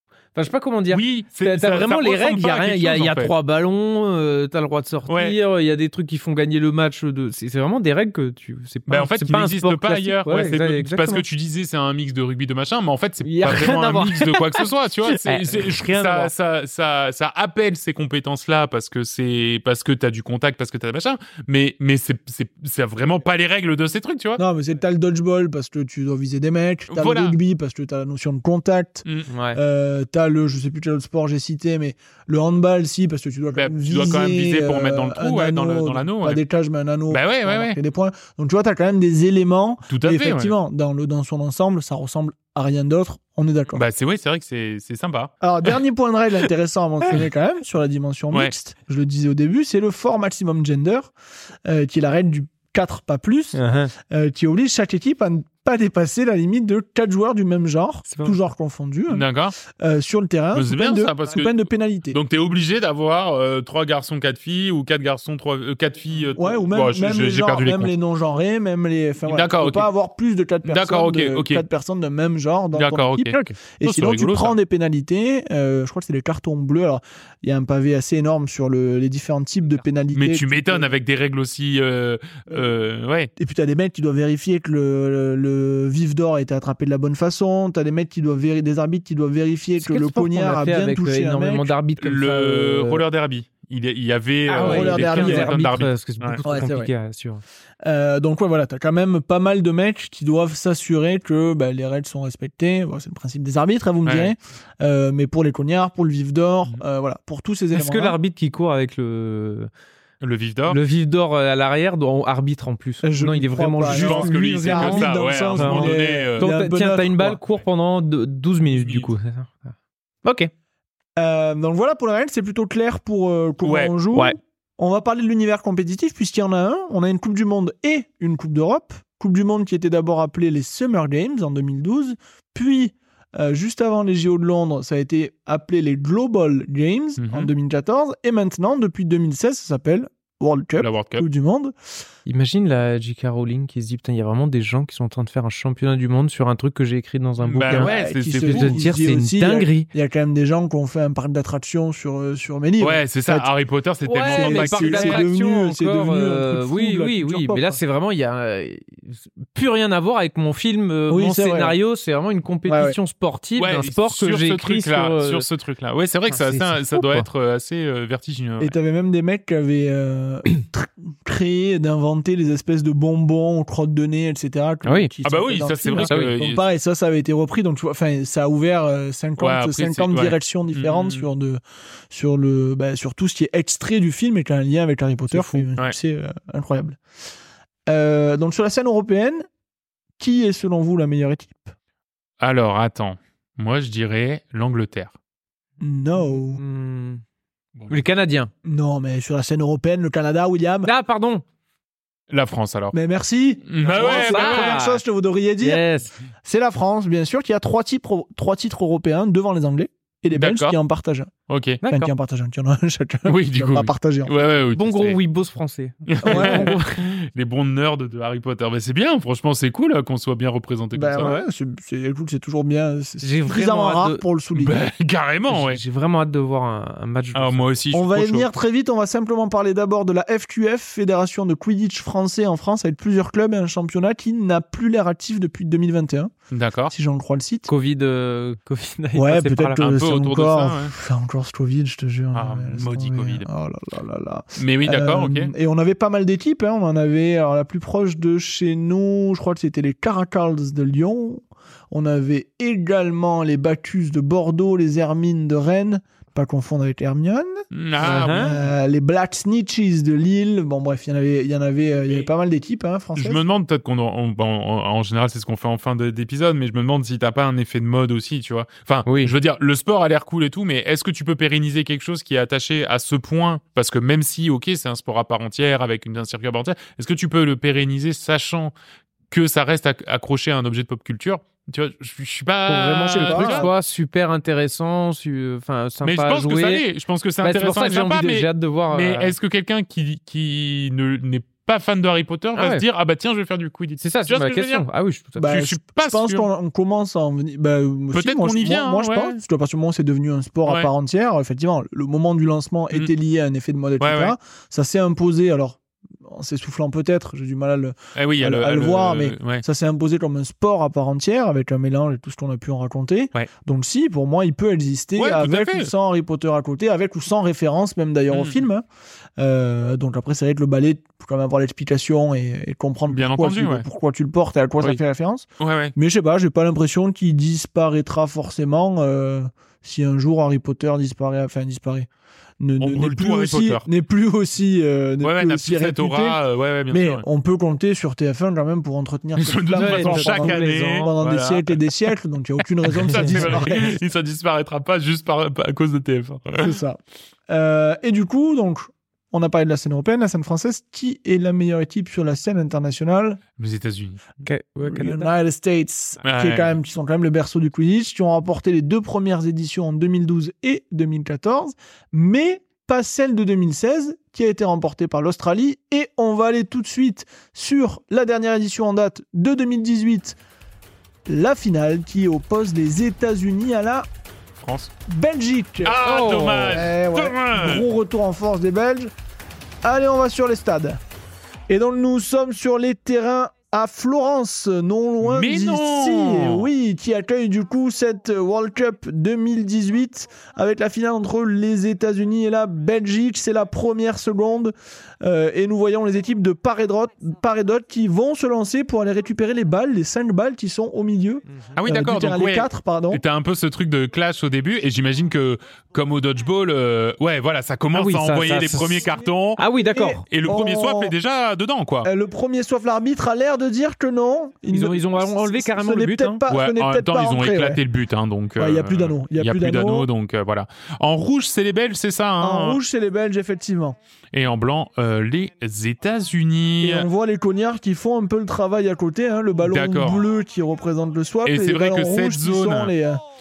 Enfin je sais pas comment dire. Oui, c'est- T'as ça- t'as ça vraiment les ressemble règles, il y pas a, à rien, quelque il y a, chose, il y en a fait. trois ballons, euh, t'as le droit de sortir, Ouais. il y a des trucs qui font gagner le match. De... C'est c'est vraiment des règles que tu. C'est pas, Bah, en fait, Ah, c'est il pas un n'existe sport pas classique. ailleurs. Ouais, Ouais, c'est- exact- parce exactement. que tu disais c'est un mix de rugby de machin, mais en fait c'est Il y a pas rien vraiment à un voir. mix de quoi que ce soit, tu vois. Il y a C'est- c'est- je- rien à ça, voir. ça, ça, ça appelle ces compétences-là parce que c'est parce que t'as du contact, parce que t'as machin, mais mais c'est c'est c'est vraiment pas les règles de ces trucs, tu vois. Non, mais c'est t'as le dodgeball parce que tu dois viser des mecs, t'as Voilà. le rugby parce que t'as la notion de contact, Ouais. Euh, t'as le, je sais plus quel autre sport j'ai cité, mais le handball, si, parce que tu dois quand, Bah, même, tu viser, dois quand même viser pour mettre dans le euh, trou, un ouais, dans le- anneau, dans l'anneau, Pas ouais. des cages, mais un anneau. Bah ouais, pour ouais, marquer ouais. Des points. Donc tu vois, t'as quand même des éléments. Tout à Et fait. ouais. effectivement, dans, le, dans son ensemble, ça ressemble à rien d'autre. On est d'accord. Bah c'est oui, c'est vrai que c'est c'est sympa. Alors, dernier point de règle intéressant à mentionner quand même sur la dimension Ouais. mixte, je le disais au début, c'est le fort maximum gender, euh, qui est la règle du 4 pas plus, euh, qui oblige chaque équipe à ne pas dépasser la limite de 4 joueurs du même genre, C'est pas tout genre confondu, hein, D'accord. euh, sur le terrain, Mais sous c'est peine, bien, de, ça, parce sous que- peine de pénalité. Donc t'es obligé d'avoir euh, trois garçons, quatre filles ou quatre garçons, trois euh, quatre filles. euh, Ouais, ou même, bon, je- même je- les, j'ai gens- perdu les même comptes. les non-genrés, même les. Enfin, voilà, D'accord, tu peux ok. pas avoir plus de 4 personnes, D'accord, ok, de, ok. quatre personnes de même genre dans ton D'accord, ok. équipe. Et Ça, c'est sinon, rigolo, tu prends ça. des pénalités. euh, je crois que c'est les cartons bleus. Alors, il y a un pavé assez énorme sur le- les différents types de pénalités. Mais que tu peux- m'étonnes avec des règles aussi. euh, euh, ouais. Et puis, tu as des mecs qui doivent vérifier que le, le, le vif d'or a été attrapé de la bonne façon. Tu as des mecs qui doivent véri- des arbitres qui doivent vérifier C'est que quel le sport qu'on poignard a fait bien avec euh, touché un énormément mec. d'arbitres comme ça, Le euh, roller derby. Il y, il y avait Ah, euh, Roller des derby, quinzaines ouais. arbitres, d'arbitres. parce que c'est beaucoup Ouais. trop Ouais, c'est compliqué hein, à suivre. Euh, donc ouais voilà, t'as quand même pas mal de matchs qui doivent s'assurer que bah, les règles sont respectées. Bon, c'est le principe des arbitres, hein, vous me Ouais. direz. Euh, mais pour les cognards, pour le vif d'or, Mhm. euh, voilà, pour tous ces éléments. Est-ce que l'arbitre qui court avec le Le vif d'or. le vif d'or euh, à l'arrière doit arbitre en plus Euh, Je Non, il est crois vraiment pas, Je juste. non. pense que lui, lui, c'est comme arbitre ça. dans le Ouais, à un sens moment où il donné. est- euh, il y a un Donc, bon tiens, t'as offre, une balle, quoi. court pendant de- 12 minutes du minutes. coup. c'est ça Ok. Euh, donc voilà pour la règle, c'est plutôt clair pour euh, comment Ouais, on joue. ouais. On va parler de l'univers compétitif puisqu'il y en a un. On a une Coupe du Monde et une Coupe d'Europe. Coupe du Monde qui était d'abord appelée les Summer Games en 2012, puis euh, juste avant les JO de Londres, ça a été appelé les Global Games Mhm. en 2014, et maintenant depuis 2016, ça s'appelle World Cup, la World Cup. Coupe du Monde. Imagine la J.K. Rowling qui se dit Putain, il y a vraiment des gens qui sont en train de faire un championnat du monde sur un truc que j'ai écrit dans un Bah bouquin. ouais, euh, c'est- qui c'est se Je fou. joue. veux te dire, Il y a Ah c'est une aussi- il y a- dinguerie. Il y a quand même des gens qui ont fait un parc d'attractions sur euh, sur mes livres. Ouais, c'est ça. Ouais, Harry Potter, c'est tellement mais tellement c'est- impacté. c'est d'attraction devenu- c'est encore, devenu un euh, truc fou oui, de la oui, culture oui. pop, Mais là, hein. c'est vraiment, il y a euh, plus rien à voir avec mon film, euh, Oui, mon c'est vrai. scénario. C'est vraiment une compétition sportive Ouais, d'un sport que sur j'ai ce écrit sur. truc-là, euh, sur ce truc-là. Ouais, c'est vrai que Putain, ça, c'est- ça, c'est ça fou, doit quoi. être euh, assez euh, vertigineux. Et ouais. t'avais même des mecs qui avaient euh, tr- créé, d'inventer des espèces de bonbons, crottes de nez, etc. que- Ah oui. qui Ah bah sont oui, dans ça le c'est film. vrai Ah oui. que Donc pareil, ça, ça avait été repris. Donc tu vois, enfin, ça a ouvert euh, 50, Ouais, après, c'est- 50 ouais. directions différentes Mhm. sur de, sur le, bah, sur tout ce qui est extrait du film et qui a un lien avec Harry Potter. fou, C'est un ouais. succès, euh, incroyable. Euh, donc sur la scène européenne, qui est selon vous la meilleure équipe Alors, attends. Moi, je dirais l'Angleterre. No. hmm, les Canadiens. Non, mais sur la scène européenne, le Canada, William. Ah, pardon. La France, alors. Mais merci. Bah Oh, ouais, c'est bah la ouais. première chose que vous devriez dire. Yes. C'est la France, bien sûr, qui a trois titres, trois titres européens devant les Anglais et les Belges D'accord. qui en partagent un. Ok. Ouais, Enfin, D'accord. qui en partagent un, qui en ont un chacun. Oui, qui du en coup, Pas oui. partagé. en fait. ouais, oui, Bon c'est- gros Wibos français. Ouais. Bon gros- Les bons nerds de Harry Potter. Mais c'est bien, franchement, c'est cool euh, qu'on soit bien représenté comme Bah ça. ouais, c'est- c'est écoute, c'est toujours bien. C'est c'est J'ai suffisamment vraiment rare hâte de- pour le souligner. Bah, carrément, ouais. J'ai- J'ai vraiment hâte de voir un, un match. de Alors, ça. moi aussi, je suis on va trop y chaud. venir très vite. On va simplement parler d'abord de la FQF, Fédération de Quidditch français en France, avec plusieurs clubs et un championnat qui n'a plus l'air actif depuis 2021, D'accord. si j'en crois le site. Covid, euh, Covid. est Ouais, passé par peut-être là. que Un peu c'est autour de encore, ça, ouais. pff, c'est encore ce Covid, je te jure. Ah, mais laisse maudit tomber. Covid. Oh là là là là. Mais oui, d'accord, Euh, ok. Et on avait pas mal d'équipes. hein. On en avait alors, la plus proche de chez nous, je crois que c'était les Caracals de Lyon. On avait également les Bacchus de Bordeaux, les Hermines de Rennes, pas confondre avec Hermione. Ah, Hein Euh, les Black Snitches de Lille. Bon, bref, il y en avait, il y en avait, euh, il y avait Et- pas mal d'équipes hein, françaises. Je me demande peut-être qu'on on- on- en, en général c'est ce qu'on fait en fin de- d'épisode, mais je me demande si t'as pas un effet de mode aussi, tu vois. Enfin, Oui. je veux dire, le sport a l'air cool et tout, mais est-ce que tu peux pérenniser quelque chose qui est attaché à ce point Parce que même si, ok, c'est un sport à part entière avec une, un circuit à part entière, est-ce que tu peux le pérenniser sachant que ça reste acc- accroché à un objet de pop culture Tu vois, je, je suis Faut pas. vraiment que je le sais Euh, truc pas. soit super intéressant, su- enfin sympa mais je pense à jouer. que ça l'est. Je pense que c'est Bah, c'est intéressant pour ça et que j'ai sympa, envie de, mais j'ai hâte de voir. mais euh, est-ce que quelqu'un qui, qui ne- n'est pas fan de Harry Potter Ah va ouais. se dire ah bah tiens je vais faire du Quidditch c'est ça, Tu c'est vois ma ce que je veux question. Ah oui, je suis tout à fait- Bah, je, je suis pas je pense sûr. qu'on on commence à en venir. bah, euh, si, Peut-être moi, qu'on je- y vient, Moi, moi, je hein, ouais. pense. Parce que à partir du moment où c'est devenu un sport Ouais. Mm. à part entière, effectivement, le moment du lancement était lié à un effet de mode, etc. Ouais, ouais. Ça s'est imposé. Alors, en s'essoufflant peut-être, j'ai du mal à le. Ah oui, à à le- le, à le voir, mais- ouais. Ça s'est imposé comme un sport à part entière avec un mélange et tout ce qu'on a pu en raconter. Ouais. Donc, si, pour moi, il peut exister Ouais, tout à avec fait. ou sans Harry Potter à côté, avec ou sans référence, même d'ailleurs au Mm. film. hein. Euh, donc, après, ça va être le ballet. Faut quand même avoir l'explication et, et comprendre Bien pourquoi, entendu, tu, ouais. pourquoi tu le portes et à quoi ça Oui. fait référence. Ouais, ouais. Mais je sais pas, j'ai pas l'impression qu'il disparaîtra forcément euh, si un jour Harry Potter disparaît, enfin disparaît. Ne, ne- On brûle n'est tout plus Harry aussi, Potter. n'est plus aussi, euh, n'est Ouais, ouais, plus n'a aussi plus cette réputé. aura. euh, ouais, ouais, bien mais sûr. ouais. on peut compter sur TF1 quand même pour entretenir Ils cette sont de toute flamme Ouais, façon pendant- chaque pendant, année. pendant des voilà. siècles et des siècles, donc il n'y a aucune raison que ça Ça, c'est vrai. disparaisse. Et ça disparaîtra pas juste par, par- à cause de TF1. C'est ça. Euh, et du coup, donc, on a parlé de la scène européenne, la scène française. Qui est la meilleure équipe sur la scène internationale Les États-Unis. Ca- ouais, Canada. United States, Ouais. qui, est quand même, qui sont quand même le berceau du Quidditch, qui ont remporté les deux premières éditions en 2012 et 2014, mais pas celle de 2016, qui a été remportée par l'Australie. Et on va aller tout de suite sur la dernière édition en date de 2018, la finale qui oppose les États-Unis à la France. Belgique. Ah, Oh. dommage. Eh ouais. Dommage. Gros retour en force des Belges. Allez, on va sur les stades. Et donc nous sommes sur les terrains à Florence, non loin Mais d'ici. non Oui, qui accueille du coup cette World Cup 2018 avec la finale entre les États-Unis et la Belgique. C'est la première seconde euh, et nous voyons les équipes de part et droite- part et d'autre qui vont se lancer pour aller récupérer les balles, les 5 balles qui sont au milieu. Ah oui, euh, d'accord. du terrain, Donc, les ouais, quatre, pardon. Et T'as un peu ce truc de clash au début, et j'imagine que, comme au dodgeball, euh, ouais, voilà, ça commence Ah oui, à ça- envoyer ça- les ça- premiers cartons, Ah oui, d'accord. et le premier Oh. swap est déjà dedans, quoi. Euh, Le premier sauf l'arbitre a l'air de dire que non. Il Ils ne- ont- ils ont enlevé ce- carrément ce le n'est but, peut-être hein. pas- Ouais, ce n'est en même peut-être temps, pas ils ont rentré, ouais. éclaté le but, hein, donc. Ouais, il y a euh, plus d'anneaux, il y a plus d'anneaux. donc euh, voilà. En rouge, c'est les Belges, c'est ça. hein. En rouge, c'est les Belges, effectivement. Et en blanc, euh, les États-Unis. Et on voit les cognards qui font un peu le travail à côté. hein, le ballon D'accord. bleu qui représente le swap. Et c'est les vrai ballons que cette rouges qui zone- sont les, euh,